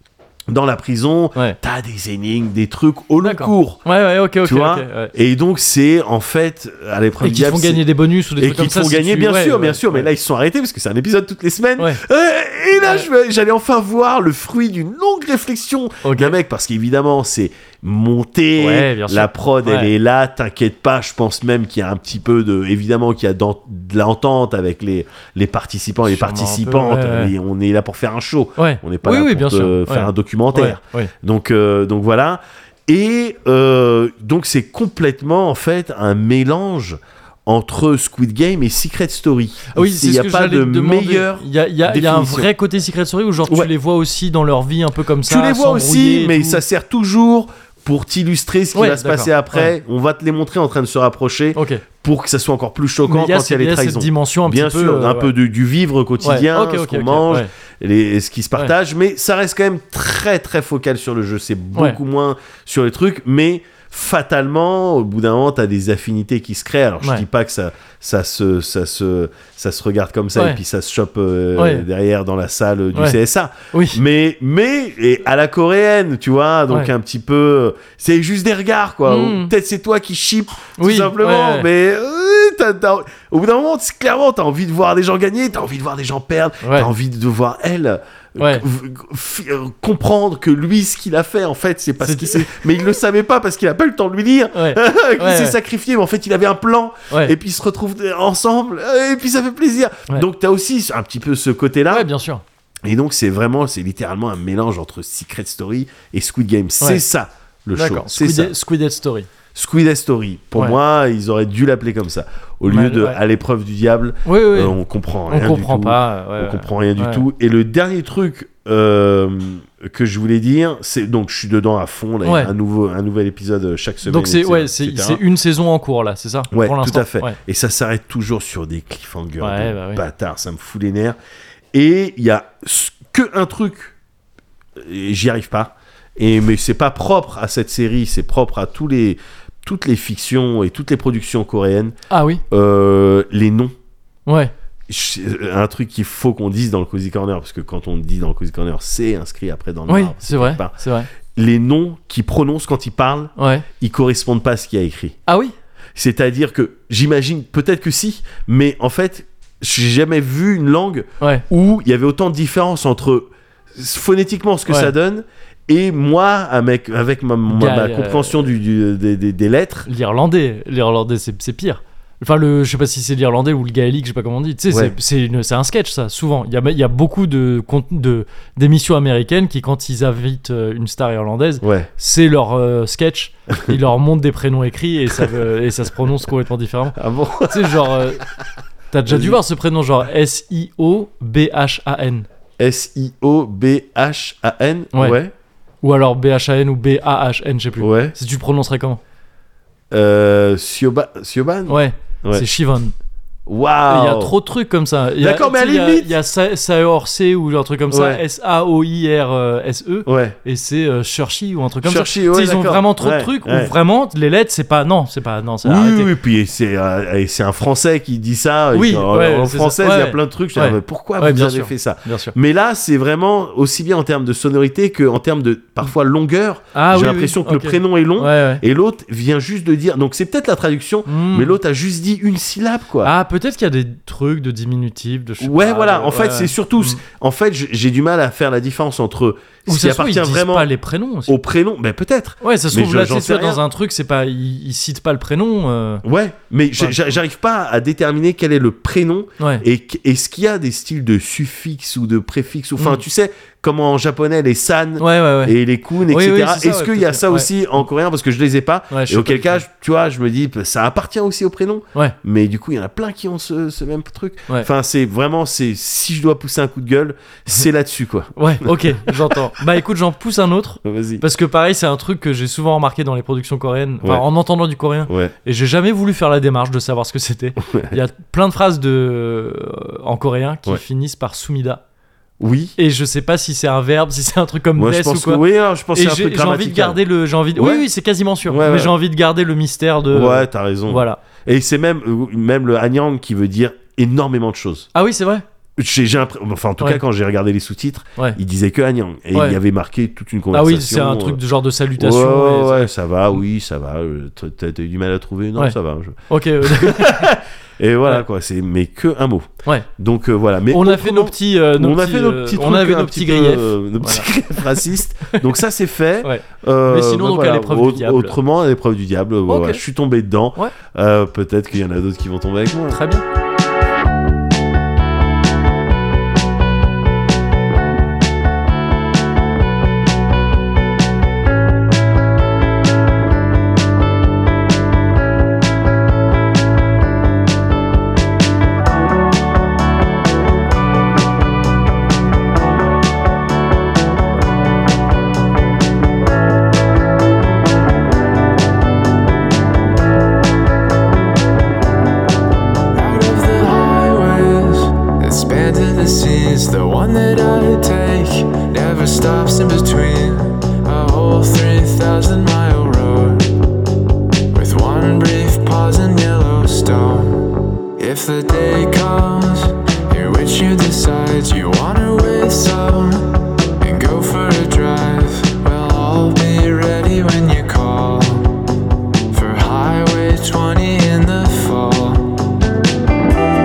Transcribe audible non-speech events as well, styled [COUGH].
dans la prison, Ouais. t'as des énigmes, des trucs au long D'accord. cours. Ouais, ouais, ok, ok. tu vois ok, ouais. Et donc c'est en fait à l'épreuve Et du qui te diable, font c'est- gagner des bonus ou des et trucs qui comme te ça. font si gagner, tu- bien ouais, sûr, ouais, bien sûr. Mais ouais. là, ils se sont arrêtés parce que c'est un épisode toutes les semaines. Ouais. Euh, Et là, je- j'allais enfin voir le fruit d'une longue réflexion Ok. d'un mec parce qu'évidemment, c'est monté. Ouais, bien sûr. la prod, elle Ouais. est là. T'inquiète pas. Je pense même qu'il y a un petit peu de, évidemment, qu'il y a d'en- de l'entente avec les, les participants et les Sûrement un peu, participantes. ouais, ouais. Et on est là pour faire un show. Ouais. On n'est pas oui, là oui, pour bien te sûr. faire ouais. un documentaire. Ouais, ouais. Donc, euh, donc voilà. Et euh, donc c'est complètement en fait un mélange entre Squid Game et Secret Story. Ah Oui, Et c'est il ce n'y a que pas j'allais de te demander. meilleur. Il y a, il y a- il y a un définition. vrai côté Secret Story où genre Ouais. tu les vois aussi dans leur vie un peu comme ça. tu les vois aussi, s'embrouiller et mais tout. ça sert toujours pour t'illustrer ce qui Ouais, va se d'accord. passer après. On va te les montrer en train de se rapprocher Ok. pour que ça soit encore plus Mais choquant il y a, quand il y a cette- il les y a cette trahisons. dimension un Bien petit peu. sûr, euh, un ouais. peu du, du vivre quotidien, Ouais, ok, ce ok, qu'on ok, mange, ouais. les, ce qui se partage, mais ça reste quand même très très focal sur le jeu. C'est beaucoup moins sur les trucs, mais fatalement, au bout d'un moment, t'as des affinités qui se créent. Alors je Ouais. dis pas que ça, ça, se, ça, se, ça se regarde comme ça Ouais. et puis ça se chope euh, Ouais. derrière dans la salle du Ouais. CSA, Oui. mais, mais et à la coréenne, tu vois, donc Ouais. un petit peu. C'est juste des regards, quoi. Mm. Peut-être c'est toi qui chip, tout Oui, simplement, ouais. mais euh, t'as- t'as- au bout d'un moment, c'est- clairement, t'as envie de voir des gens gagner, t'as envie de voir des gens perdre, Ouais. t'as envie de voir elle. euh, Ouais. v- fi- euh, comprendre que lui ce qu'il a fait en fait c'est parce C'est- qu'il s'est- mais il le savait pas parce qu'il a pas eu le temps de lui dire [LAUGHS] Ouais. qu'il Ouais, s'est ouais. sacrifié mais en fait il avait un plan Ouais. et puis ils se retrouvent ensemble euh, et puis ça fait plaisir Ouais. donc t'as aussi un petit peu ce côté là Ouais, bien sûr. et donc, c'est vraiment, c'est littéralement un mélange entre Secret Story et Squid Game. C'est Ouais. ça le show. D'accord. C'est ça. Squid, Squid Story. Squid Dead Story. Pour Ouais. moi, ils auraient dû l'appeler comme ça. Au lieu Mal- de ouais. à l'épreuve du diable, Oui, oui. euh, on comprend on rien. comprend du tout. pas. ouais, on ouais. comprend rien du Ouais. tout. Et le dernier truc euh, que je voulais dire, c'est donc je suis dedans à fond. Là, il y a Ouais. un, nouveau, un nouvel épisode euh, chaque semaine. Donc c'est etc., ouais, c'est etc. c'est une saison en cours là, c'est ça Ouais, pour tout l'instant à fait. Ouais. Et ça s'arrête toujours sur des cliffhangers Ouais, de bah oui. bâtards, ça me fout les nerfs. Et il y a s- que un truc, et j'y arrive pas. Et mais c'est pas propre à cette série, c'est propre à tous les toutes les fictions et toutes les productions coréennes. Ah oui. Euh, les noms, Ouais. Je- un truc qu'il faut qu'on dise dans le cozy corner parce que quand on dit dans le cozy corner, c'est inscrit après dans le Oui, marbre. c'est vrai. pas. C'est vrai. Les noms qu'ils prononcent quand ils parlent, Ouais. ils correspondent pas à ce qu'il y a écrit. Ah oui. C'est-à-dire que j'imagine peut-être que si, mais en fait, j'ai jamais vu une langue Ouais. où il y avait autant de différence entre phonétiquement ce que Ouais. ça donne et moi avec, avec ma, ma- Gars, ma euh, compréhension du, du- des, des- des lettres. L'irlandais, l'irlandais c'est c'est pire. Enfin le je sais pas si c'est l'irlandais ou le gaélique, je sais pas comment on dit. Tu sais c'est- Ouais. c'est une- c'est un sketch ça souvent. Il y a il y a beaucoup de contenu- de d'émissions américaines qui quand ils invitent euh, une star irlandaise Ouais. c'est leur euh, sketch, [LAUGHS] ils leur montrent des prénoms écrits et ça, veut- et ça se prononce complètement différemment. Ah bon Tu sais, genre, euh, t'as déjà dû Vas-y. voir ce prénom, genre S-I-O-B-H-A-N. [LAUGHS] S-I-O-B-H-A-N Ouais. Ouais. Ou alors B-H-A-N ou B-A-H-N, je sais plus. Ouais. Si tu le prononcerais comment Euh, Sioba- Sioban Ouais, Ouais. c'est Shivan. Waouh Il y a trop de trucs comme ça. Il y a- Ah, oh. D'accord, mais à tu sais, la il y a- limite. Il y a Sa- Saor-C ou un truc comme ça, Ouais. S-A-O-I-R-S-E, Ouais. E, et c'est euh, Churchy ou un truc comme ça. Churchy, Tu sais, ouais, ils ont d'accord. vraiment trop Ouais, de trucs ouais. où vraiment les lettres, c'est pas. Non, c'est pas. Non, c'est Oui, arrêté. oui, oui, puis c'est euh, et c'est un Français qui dit ça. Oui, Et en, ouais, en c'est français, ça. il y a Ouais. plein de trucs. Je Ouais. dis, Ah, mais pourquoi Ouais, vous bien avez sûr. fait ça Bien sûr. Mais là, c'est vraiment aussi bien en termes de sonorité que en termes de parfois longueur. Ah, J'ai oui, oui, l'impression que ok. le prénom est long Ouais, ouais. et l'autre vient juste de dire. Donc c'est peut-être la traduction, Hmm. mais l'autre a juste dit une syllabe quoi. Ah, peut-être qu'il y a des trucs de diminutifs, de. je sais Ouais, pas, voilà. de- En fait, ouais. c'est surtout. Mm. En fait, j- j'ai du mal à faire la différence entre Ou ce ça qui se trouve, ils appartient disent vraiment pas les prénoms aussi. au prénom. Ben peut-être. Ouais, ça se Mais trouve, je- là, j'en c'est sais ça, dans rien. un truc, c'est pas. Ils, ils citent pas le prénom. euh, Ouais, mais j- Ouais. j- j'arrive pas à déterminer quel est le prénom Ouais. et qu- est-ce qu'il y a des styles de suffixe ou de préfixe ou enfin Mm. tu sais comment en japonais les san Ouais, ouais, ouais. et les kun etc. Oui, oui, c'est ça, est-ce ouais, qu'il y a peut-être, ça ouais. aussi en coréen parce que je les ai pas Ouais, je et sais auquel pas cas du tout. je- tu vois je me dis bah, ça appartient aussi au prénom Ouais. mais du coup il y en a plein qui ont ce, ce même truc Ouais. enfin c'est vraiment c'est si je dois pousser un coup de [LAUGHS] gueule c'est là-dessus quoi Ouais, ok, j'entends. Bah écoute, j'en pousse un autre. vas-y Parce que pareil, c'est un truc que j'ai souvent remarqué dans les productions coréennes, enfin, Ouais. en entendant du coréen, [LAUGHS] ouais [LAUGHS] et j'ai jamais voulu faire la démarche de savoir ce que c'était. Il y a plein de phrases de euh, en coréen qui Ouais. finissent par sumida, oui et je sais pas si c'est un verbe, si c'est un truc comme moi je des ou pense que quoi. oui alors, je pense que et c'est un j'ai truc j'ai envie de grammatical. garder le, j'ai envie de- Ouais. oui oui, c'est quasiment sûr, Ouais, mais ouais. j'ai envie de garder le mystère de, ouais t'as raison euh, voilà. et c'est même euh, même le hanyang qui veut dire énormément de choses Ah oui, c'est vrai. J'ai, j'ai impr- enfin, en tout Ouais. cas, quand j'ai regardé les sous-titres, Ouais. il disait que Hanyang. Et Ouais. il y avait marqué toute une Ah conversation. oui, c'est un truc euh, de genre de salutation. ouais, et- ouais, ouais, ça va, oui, ça va. euh, t'as- T'as t'as eu du mal à trouver Non, Ouais. ça va. je- Ok. [LAUGHS] euh, Et voilà, Ouais. quoi. C'est, mais que un mot. Ouais. Donc euh, voilà. Mais on a fait nos petits, euh, nos on a petits, fait nos petits euh, trucs on avait un nos petit petits peu, griefs. euh, nos petits [LAUGHS] griefs racistes. Donc ça, c'est fait. Ouais. Euh, Mais sinon, donc, à voilà, l'épreuve au- du diable. Autrement, à l'épreuve du diable, ouais, Ok. ouais, je suis tombé dedans. Ouais. Euh, peut-être qu'il y en a d'autres qui vont tomber avec moi. Très bien. Out of the highways, it's spanned to the seas. The one that I take never stops in between a whole 3,000 mile road with one brief pause in Yellowstone. If the day comes in which you decide you want to waste some and go for a drive, well, I'll be ready when you call for Highway 20 in the fall.